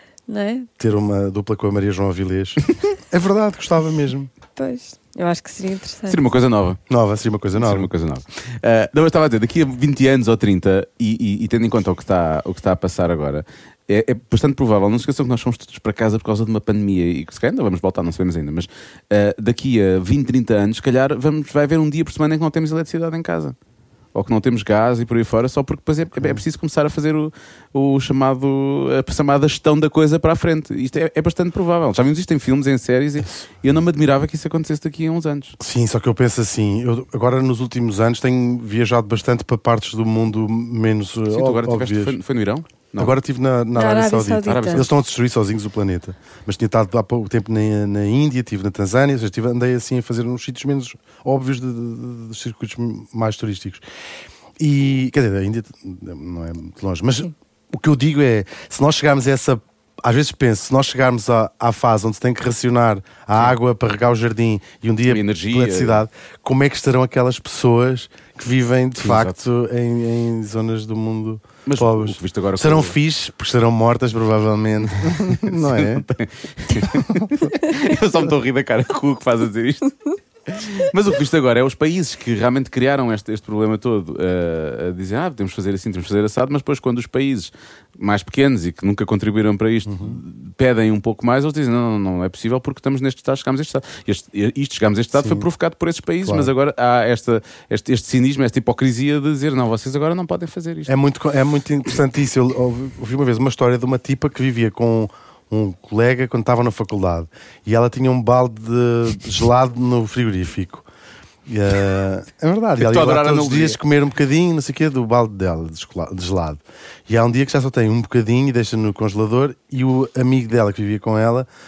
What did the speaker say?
Não é? ter uma dupla com a Maria João Avilés. é verdade, gostava mesmo. Pois, eu acho que seria interessante. Seria uma coisa nova. Nova, seria uma coisa Seria nova. Assim, uma coisa nova. Ah, não, mas estava a dizer, daqui a 20 anos ou 30, e, e- e tendo em conta o que está, o que está a passar agora, é, é bastante provável, não se esqueçam que nós fomos todos para casa por causa de uma pandemia e que se calhar ainda vamos voltar, não sabemos ainda, mas ah, daqui a 20, 30 anos, se calhar vamos, vai haver um dia por semana em que não temos eletricidade em casa. Ou que não temos gás e por aí fora, só porque depois é, é- é preciso começar a fazer o, o chamado, a chamada gestão da coisa para a frente. Isto é, é bastante provável. Já vimos isto em filmes, em séries, e, e eu não me admirava que isso acontecesse daqui a uns anos. Sim, só que eu penso assim, eu agora nos últimos anos tenho viajado bastante para partes do mundo menos Sim, Sim, tu agora tiveste, óbvias. foi, foi no Irão? Não. Agora estive na, na Na Arábia, Arábia Saudita. Saudita. Arábia Eles estão a destruir sozinhos o planeta. Mas tinha estado há pouco tempo na, na Índia, estive na Tanzânia, ou seja, estive, andei assim a fazer uns sítios menos óbvios de, de- de circuitos mais turísticos. E, quer dizer, a Índia não é muito longe. Mas o que eu digo é, se nós chegarmos a essa. Às vezes penso, se nós chegarmos à, à fase onde se tem que racionar a água para regar o jardim e um dia A energia. eletricidade, como é que estarão aquelas pessoas que vivem de Sim, facto em, em zonas do mundo Mas pobres? o que viste agora serão com- fixe, porque serão mortas provavelmente. não é? Eu só me estou a rir da cara que o Hugo faz a dizer isto. Mas o que viste agora é os países que realmente criaram este, este problema todo eh, a dizer, ah, temos de fazer assim, temos de fazer assado, mas depois quando os países mais pequenos e que nunca contribuíram para isto pedem um pouco mais, eles dizem, não, não, não é possível porque estamos neste estado, chegámos a este estado. Este, isto, chegámos a este estado, foi provocado por esses países, Claro. mas agora há esta, este, este cinismo, esta hipocrisia de dizer, não, vocês agora não podem fazer isto. É muito, co- é muito interessante isso. Eu ouvi, ouvi uma vez uma história de uma tipa que vivia com um colega quando estava na faculdade e ela tinha um balde de gelado no frigorífico. E, eh, é verdade, e Eu estou ela ia a lá adorar a todos os dias analogia. comer um bocadinho, não sei o quê, do balde dela, de escola- de gelado. E há um dia que já só tem um bocadinho e deixa no congelador e o amigo dela que vivia com ela